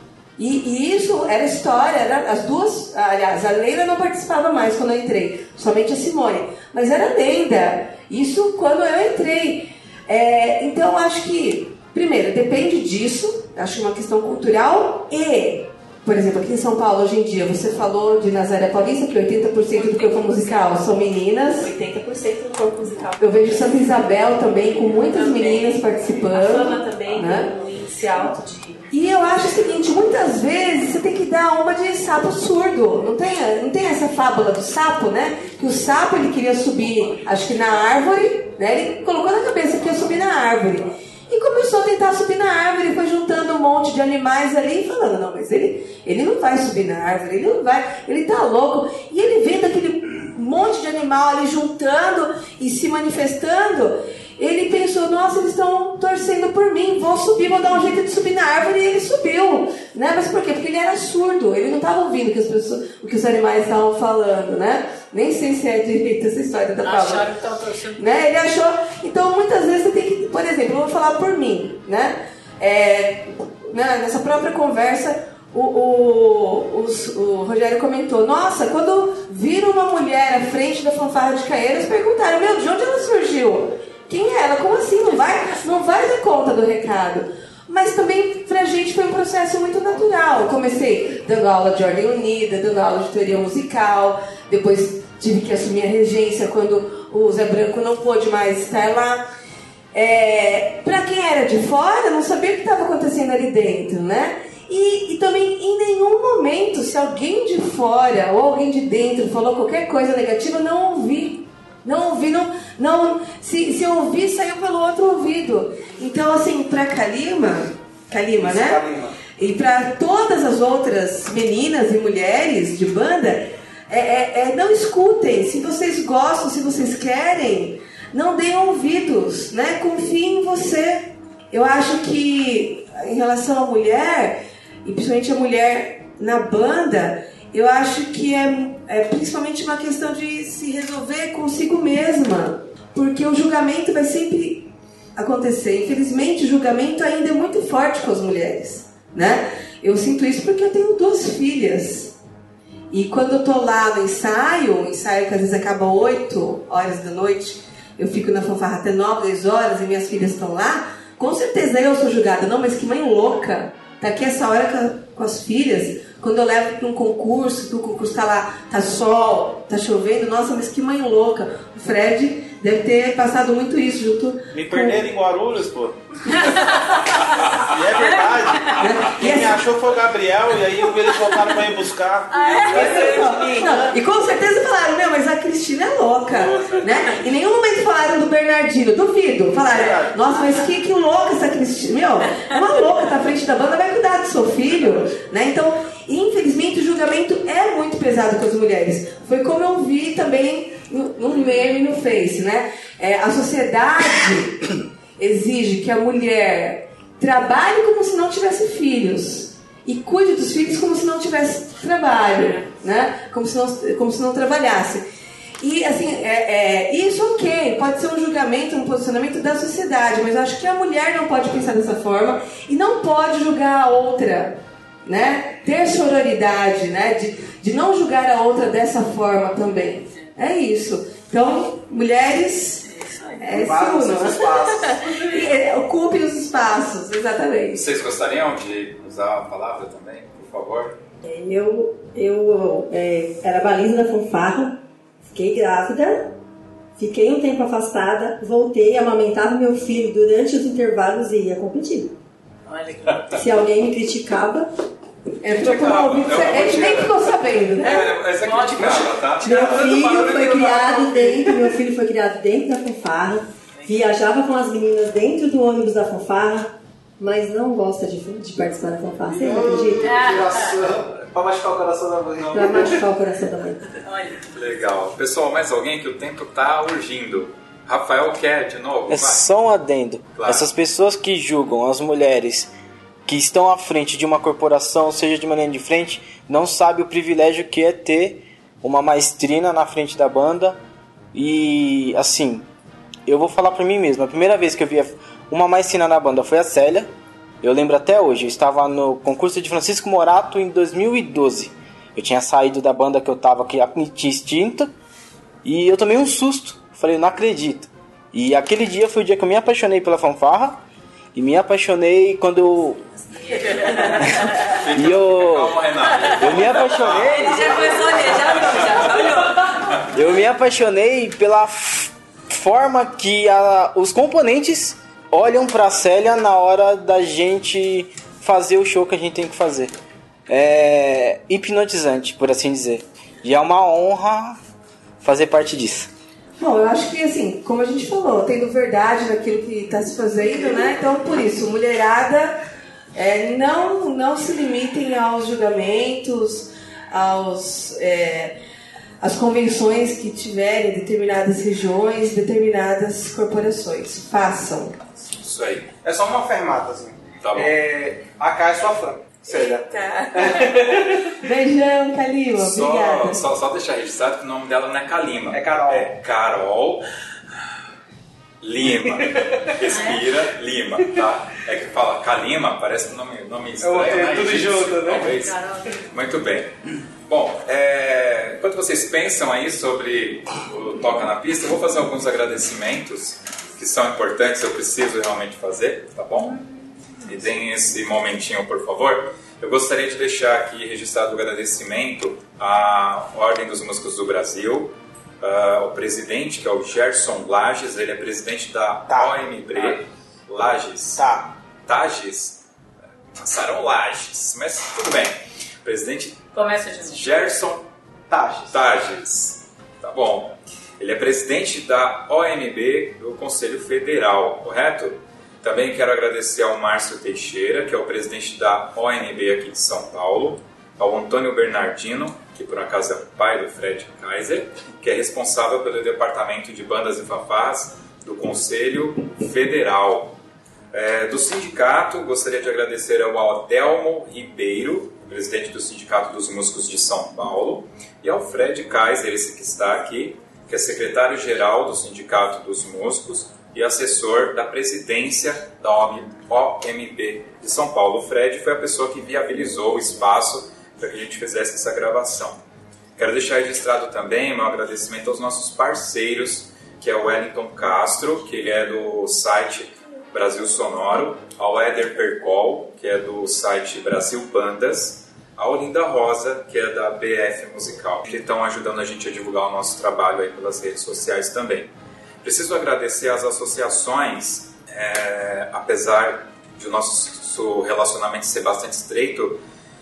E, e isso era história, era as duas, aliás, a Leila não participava mais quando eu entrei, somente a Simone. Mas era lenda, isso quando eu entrei. É, então acho que, primeiro, depende disso, acho que é uma questão cultural e, por exemplo, aqui em São Paulo hoje em dia, você falou de Nazaré Paulista, que 80% do corpo musical são meninas. 80% do corpo musical. Eu vejo Santa Isabel também, com muitas meninas A participando. fama também, né? um índice alto de. E eu acho o seguinte, muitas vezes você tem que dar uma de sapo surdo. Não tem, não tem essa fábula do sapo, né? Que o sapo ele queria subir, acho que na árvore, né? Ele colocou na cabeça que ia subir na árvore. E começou a tentar subir na árvore, foi juntando um monte de animais ali e falando, não, mas ele, ele não vai subir na árvore, ele não vai, ele tá louco. E ele vendo aquele monte de animal ali juntando e se manifestando, ele pensou, nossa, eles estão torcendo por mim, vou subir, vou dar um jeito de subir na árvore, e ele subiu. Né? Mas por quê? Porque ele era surdo, ele não estava ouvindo o que, as pessoas, o que os animais estavam falando, né? Nem sei se é direito essa história da Acharam palavra. que estavam torcendo. Né? Ele achou. Então, muitas vezes você tem que, por exemplo, eu vou falar por mim, né? É, né, nessa própria conversa, o, o, os- o Rogério comentou: Nossa, quando viram uma mulher à frente da fanfarra de Caeiras, perguntaram: Meu, de onde ela surgiu? Quem é ela? Como assim? Não vai, não vai dar conta do recado. Mas também pra gente foi um processo muito natural. Eu comecei dando aula de ordem unida, dando aula de teoria musical, depois tive que assumir a regência quando o Zé Branco não pôde mais estar lá. É, para quem era de fora, não sabia o que estava acontecendo ali dentro, né? E, e, também em nenhum momento, se alguém de fora ou alguém de dentro falou qualquer coisa negativa, não ouvi. Não ouvi, não. não se, se eu ouvi, saiu pelo outro ouvido. Então, assim, para Kalima, Kalima, né? Kalima. E para todas as outras meninas e mulheres de banda, é, é, é, não escutem. Se vocês gostam, se vocês querem, não deem ouvidos, né? Confiem em você. Eu acho que em relação à mulher, e principalmente a mulher na banda, eu acho que é, é principalmente uma questão de se resolver consigo mesma. Porque o julgamento vai sempre acontecer. Infelizmente, o julgamento ainda é muito forte com as mulheres, né? Eu sinto isso porque eu tenho duas filhas. E quando eu tô lá no ensaio, um ensaio que às vezes acaba 8 horas da noite, eu fico na fanfarra até 9, 10 horas e minhas filhas estão lá, com certeza eu sou julgada. Não, mas que mãe louca. Tá aqui essa hora com, as filhas. Quando eu levo para um concurso, o concurso tá lá, tá sol, tá chovendo, nossa, mas que mãe louca. O Fred deve ter passado muito isso junto. Me perderam em Guarulhos, pô. e é verdade. Quem me achou foi o Gabriel, e aí eles voltaram pra ir buscar. Não, e com certeza falaram, meu, mas a Cristina é louca, né? Em nenhum momento falaram do Bernardino, duvido. Falaram, nossa, mas que, que louca essa Cristina. Meu, é uma louca, tá à frente da banda, vai cuidar do seu filho, né? Então, infelizmente, o julgamento é muito pesado com as mulheres. Foi como eu vi também no, no meme no Face, né? É, a sociedade exige que a mulher trabalhe como se não tivesse filhos e cuide dos filhos como se não tivesse trabalho, né? Como se não, como se não trabalhasse. E assim, é, é, isso ok, pode ser um julgamento, um posicionamento da sociedade, mas eu acho que a mulher não pode pensar dessa forma e não pode julgar a outra, né? Ter sororidade, né? De, de não julgar a outra dessa forma também. É isso. Então, mulheres. É, Ocupar os seus espaços. E, é, Ocupem os espaços, exatamente. Vocês gostariam de usar a palavra também, por favor? É, Eu, eu é, era baliza da fanfarra, fiquei grávida, fiquei um tempo afastada, voltei, amamentava meu filho durante os intervalos e ia competir. Olha que Se alguém me criticava, Entrou por um ouvido, Eu- eu ele nem ficou sabendo, né? É, essa é criticava, tá? meu filho foi criado dentro, meu filho foi criado dentro da fanfarra, viajava com as meninas dentro do ônibus da fanfarra, mas não gosta de, de participar da fanfarra. Você não acredita? Tiração, pra machucar o coração da mãe. Pra machucar o coração da mãe. Legal. Pessoal, mais alguém que o tempo tá urgindo? Rafael quer de novo? É Vai. só um adendo. Claro. Essas pessoas que julgam as mulheres que estão à frente de uma corporação, seja de maneira de frente, não sabem o privilégio que é ter uma maestrina na frente da banda. E assim, eu vou falar pra mim mesmo. A primeira vez que eu vi uma maestrina na banda foi a Célia. Eu lembro até hoje. Eu estava no concurso de Francisco Morato em 2012. Eu tinha saído da banda que eu tava que tinha extinta. E eu tomei um susto. Falei, não acredito. E aquele dia foi o dia que eu me apaixonei pela fanfarra. E me apaixonei quando eu. e eu. Calma, Renato. Eu me apaixonei. Ele já começou a já viu, já. Eu me apaixonei pela forma que a- os componentes olham pra Célia na hora da gente fazer o show que a gente tem que fazer. É hipnotizante, por assim dizer. E é uma honra fazer parte disso. Bom, eu acho que assim, como a gente falou, tendo verdade naquilo que está se fazendo, né? Então, por isso, mulherada, é, não, não se limitem aos julgamentos, aos, é, às convenções que tiverem em determinadas regiões, determinadas corporações. Façam. Isso aí. É só uma fermata, assim. Tá bom. É, a K é sua fã. Sério. Beijão, Calima. Só, Obrigada. só, só deixar registrado que o nome dela não é Kalima. É Carol. É Carol Lima. Respira Lima, tá? É que fala Kalima, parece um nome, nome estranho, É, né? tudo Egípcio, junto, né? Talvez. Muito bem. Bom, é, enquanto vocês pensam aí sobre o Toca na Pista, eu vou fazer alguns agradecimentos que são importantes, eu preciso realmente fazer, tá bom? Me deem esse momentinho, por favor. Eu gostaria de deixar aqui registrado o agradecimento à Ordem dos Músicos do Brasil, uh, o presidente, que é o Gerson Lages, ele é presidente da Tá. OMB Lages. Tá. Tages? Passaram Lages, mas tudo bem. Presidente Começa de novo. Gerson Tages. Tages. Tá bom. Ele é presidente da OMB do Conselho Federal, correto? Também quero agradecer ao Márcio Teixeira, que é o presidente da ONB aqui de São Paulo, ao Antônio Bernardino, que por acaso é o pai do Fred Kaiser, que é responsável pelo departamento de bandas e fanfarras do Conselho Federal. É, do sindicato, gostaria de agradecer ao Adelmo Ribeiro, presidente do Sindicato dos Músicos de São Paulo, e ao Fred Kaiser, esse que está aqui, que é secretário-geral do Sindicato dos Músicos e assessor da presidência da OMB de São Paulo. O Fred foi a pessoa que viabilizou o espaço para que a gente fizesse essa gravação. Quero deixar registrado também meu agradecimento aos nossos parceiros, que é o Wellington Castro, que ele é do site Brasil Sonoro, ao Éder Percol, que é do site Brasil Bandas, ao Linda Rosa, que é da BF Musical, que estão ajudando a gente a divulgar o nosso trabalho aí pelas redes sociais também. Preciso agradecer às associações, é, apesar de o nosso relacionamento ser bastante estreito,